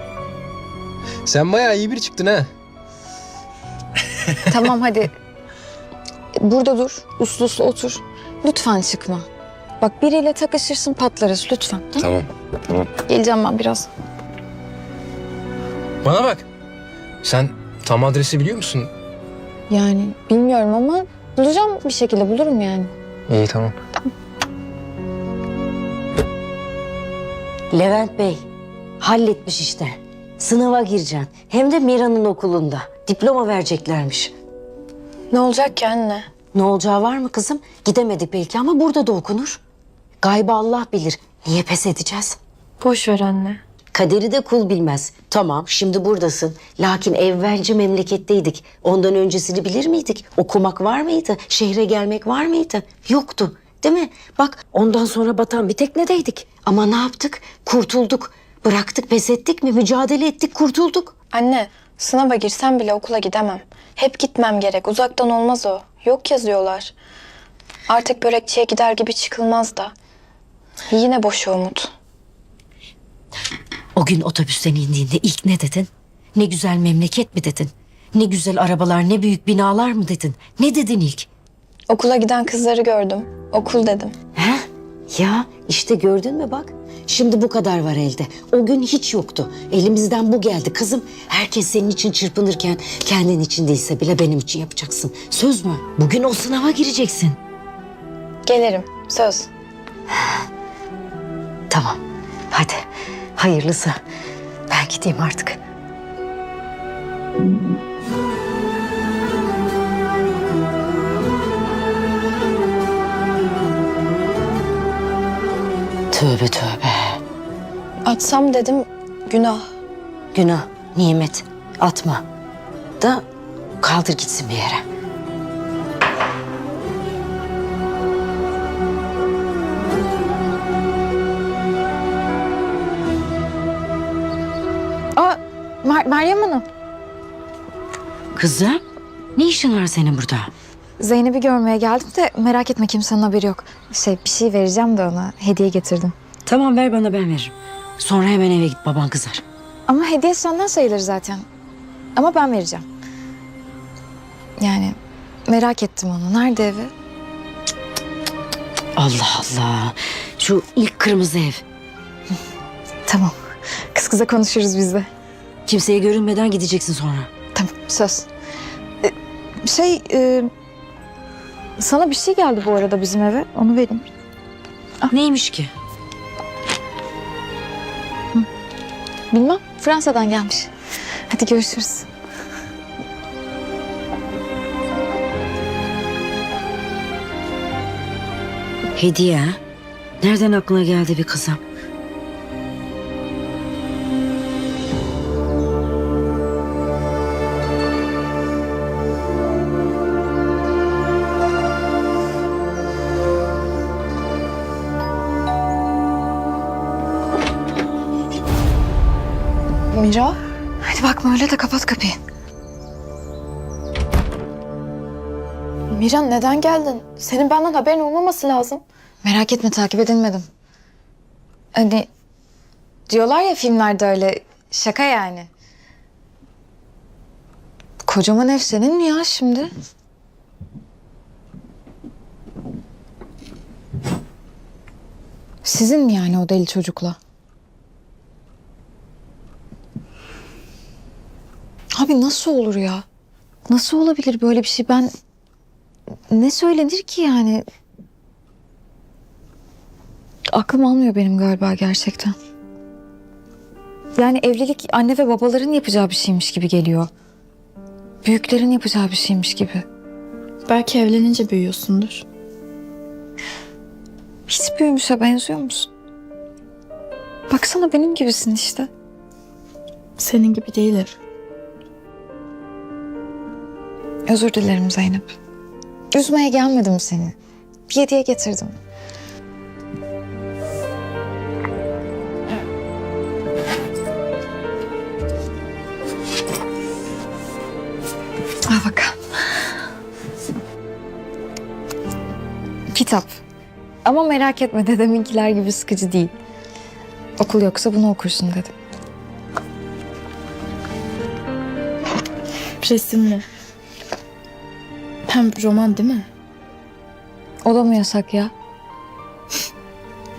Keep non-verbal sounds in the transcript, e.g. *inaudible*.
Sen bayağı iyi bir çıktın ha. tamam hadi. Burada dur. Uslu uslu otur. Lütfen çıkma. Bak biriyle takışırsın patlarız lütfen. Hı? Tamam. Tamam. Geleceğim ben biraz. Bana bak. Sen tam adresi biliyor musun? Yani bilmiyorum ama bulacağım bir şekilde bulurum yani. İyi tamam. Levent Bey halletmiş işte. Sınava gireceksin. Hem de Mira'nın okulunda. Diploma vereceklermiş. Ne olacak ki anne? Ne olacağı var mı kızım? Gidemedik belki ama burada da okunur. Gaybı Allah bilir. Niye pes edeceğiz? Boş ver anne. Kaderi de kul bilmez. Tamam şimdi buradasın. Lakin evvelce memleketteydik. Ondan öncesini bilir miydik? Okumak var mıydı? Şehre gelmek var mıydı? Yoktu. Değil mi? Bak ondan sonra batan bir teknedeydik. Ama ne yaptık? Kurtulduk. Bıraktık pes ettik mi? Mücadele ettik kurtulduk. Anne, sınava girsem bile okula gidemem. Hep gitmem gerek. Uzaktan olmaz o. Yok yazıyorlar. Artık börekçiye gider gibi çıkılmaz da. Yine boş umut. O gün otobüsten indiğinde ilk ne dedin? Ne güzel memleket mi dedin? Ne güzel arabalar, ne büyük binalar mı dedin? Ne dedin ilk? Okula giden kızları gördüm. Okul dedim. He? Ya işte gördün mü bak. Şimdi bu kadar var elde. O gün hiç yoktu. Elimizden bu geldi kızım. Herkes senin için çırpınırken kendin için değilse bile benim için yapacaksın. Söz mü? Bugün o sınava gireceksin. Gelirim. Söz. Tamam. Hadi. Hayırlısı. Ben gideyim artık. Tövbe tövbe. Açsam dedim günah. Günah, nimet. Atma. Da kaldır gitsin bir yere. Aa Mer- Meryem Hanım. Kızım, ne işin var senin burada? Zeynep'i görmeye geldim de merak etme kimsenin haberi yok. Şey bir şey vereceğim de ona hediye getirdim. Tamam ver bana ben veririm. Sonra hemen eve git baban kızar. Ama hediye senden sayılır zaten. Ama ben vereceğim. Yani merak ettim onu. Nerede evi? Allah Allah. Şu ilk kırmızı ev. *laughs* Tamam. Kız kıza konuşuruz biz de. Kimseye görünmeden gideceksin sonra. Tamam söz. Ee, şey e, sana bir şey geldi bu arada bizim eve. Onu vereyim. Neymiş ki? Bilmem. Fransa'dan gelmiş. Hadi görüşürüz. Hediye? Nereden aklına geldi bir kızım? Mira? Hadi bakma öyle de kapat kapıyı. Mira neden geldin? Senin benden haberin olmaması lazım. Merak etme takip edilmedim. Hani diyorlar ya filmlerde öyle şaka yani. Kocaman ev senin mi ya şimdi? Sizin mi yani o deli çocukla? Abi nasıl olur ya? Nasıl olabilir böyle bir şey? Ben ne söylenir ki yani? Aklım almıyor benim galiba gerçekten. Yani evlilik anne ve babaların yapacağı bir şeymiş gibi geliyor. Büyüklerin yapacağı bir şeymiş gibi. Belki evlenince büyüyorsundur. Hiç büyümüşe benziyor musun? Baksana benim gibisin işte. Senin gibi değilim. Özür dilerim Zeynep. Üzmeye gelmedim seni. Bir hediye getirdim. Al bakalım. Kitap. Ama merak etme dedeminkiler gibi sıkıcı değil. Okul yoksa bunu okursun dedim. Resimli. Hem roman değil mi? O da mı yasak ya?